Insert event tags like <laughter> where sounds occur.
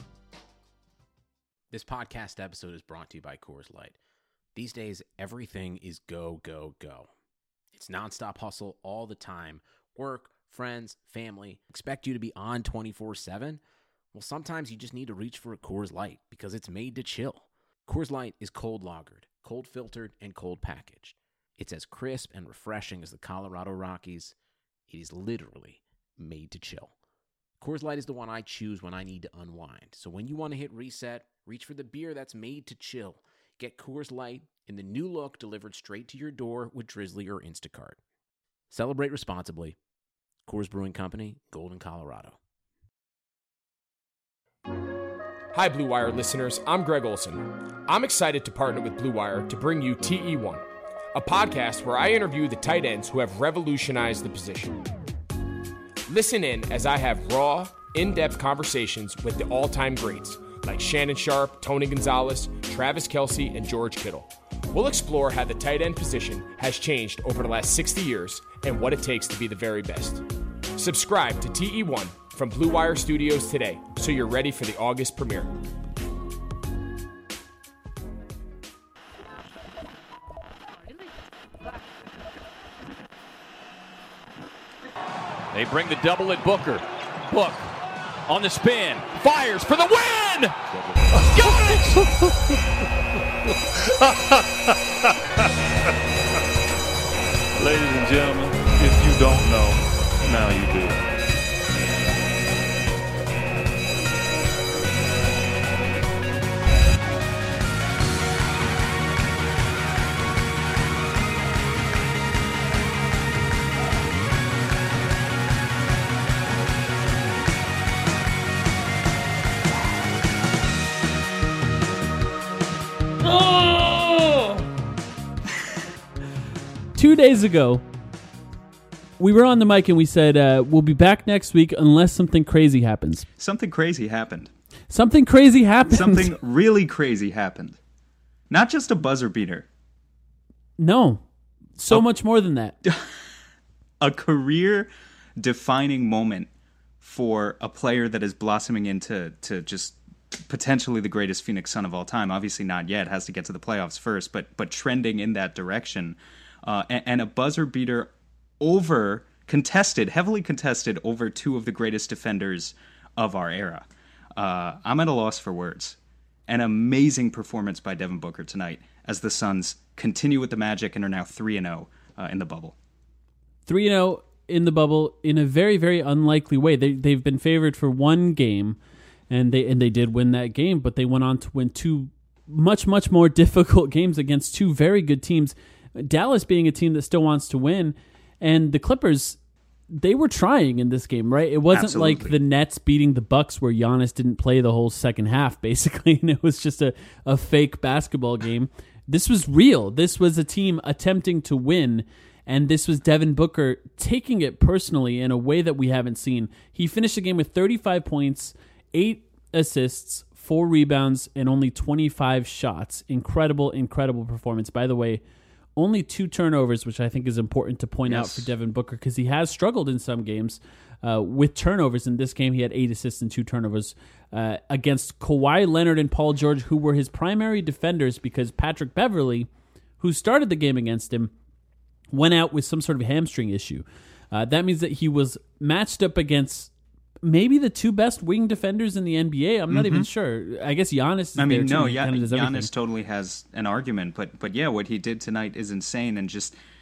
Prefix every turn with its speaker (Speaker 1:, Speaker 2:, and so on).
Speaker 1: This podcast episode is brought to you by Coors Light. These days, everything is go, go, go. It's nonstop hustle all the time. Work, friends, family expect you to be on 24 7. Well, sometimes you just need to reach for a Coors Light because it's made to chill. Coors Light is cold lagered, cold filtered, and cold packaged. It's as crisp and refreshing as the Colorado Rockies. It is literally made to chill. Coors Light is the one I choose when I need to unwind. So when you want to hit reset, reach for the beer that's made to chill. Get Coors Light in the new look delivered straight to your door with Drizly or Instacart. Celebrate responsibly. Coors Brewing Company, Golden, Colorado.
Speaker 2: Hi, Blue Wire listeners. I'm Greg Olsen. I'm excited to partner with Blue Wire to bring you TE1, a podcast where I interview the tight ends who have revolutionized the position. Listen in as I have raw, in depth conversations with the all time greats like Shannon Sharpe, Tony Gonzalez, Travis Kelce, and George Kittle. We'll explore how the tight end position has changed over the last 60 years and what it takes to be the very best. Subscribe to TE1 from Blue Wire Studios today so you're ready for the August premiere.
Speaker 3: They bring the double at Booker. Book on the spin, fires for the win! Got it! <laughs>
Speaker 4: Ladies and gentlemen, if you don't know, now you do.
Speaker 5: Days ago, we were on the mic and we said uh, we'll be back next week unless something crazy happens.
Speaker 6: Something crazy happened.
Speaker 5: Something crazy happened.
Speaker 6: Something really crazy happened. Not just a buzzer beater.
Speaker 5: No, so much more than that. <laughs>
Speaker 6: A career defining moment for a player that is blossoming into to just potentially the greatest Phoenix Sun of all time. Obviously not yet, has to get to the playoffs first, but but trending in that direction uh, and, and a buzzer beater over contested, heavily contested over two of the greatest defenders of our era. Uh, I'm at a loss for words. An amazing performance by Devin Booker tonight as the Suns continue with the magic and are now 3 0 uh, in the bubble.
Speaker 5: 3 0 in the bubble in a very, very unlikely way. They, they've been favored for one game, and they, and they did win that game, but they went on to win two much, much more <laughs> difficult games against two very good teams Dallas being a team that still wants to win, and the Clippers, they were trying in this game, right? It wasn't
Speaker 6: Absolutely.
Speaker 5: like the Nets beating the Bucks where Giannis didn't play the whole second half, <laughs> basically, and it was just a, a fake basketball game. This was real. This was a team attempting to win, and this was Devin Booker taking it personally in a way that we haven't seen. He finished the game with 35 points, eight assists, four rebounds, and only 25 shots. Incredible, incredible performance. By the way, only two turnovers, which I think is important to point out for Devin Booker because he has struggled in some games uh, with turnovers. In this game, he had eight assists and two turnovers uh, against Kawhi Leonard and Paul George, who were his primary defenders because Patrick Beverley, who started the game against him, went out with some sort of hamstring issue. Uh, that means that he was matched up against maybe the two best wing defenders in the NBA. I'm not even sure. I guess Giannis. Is
Speaker 6: Mm-hmm. I mean, no, yeah,
Speaker 5: does everything.
Speaker 6: Giannis totally has an argument, but but yeah, what he did tonight is insane, and just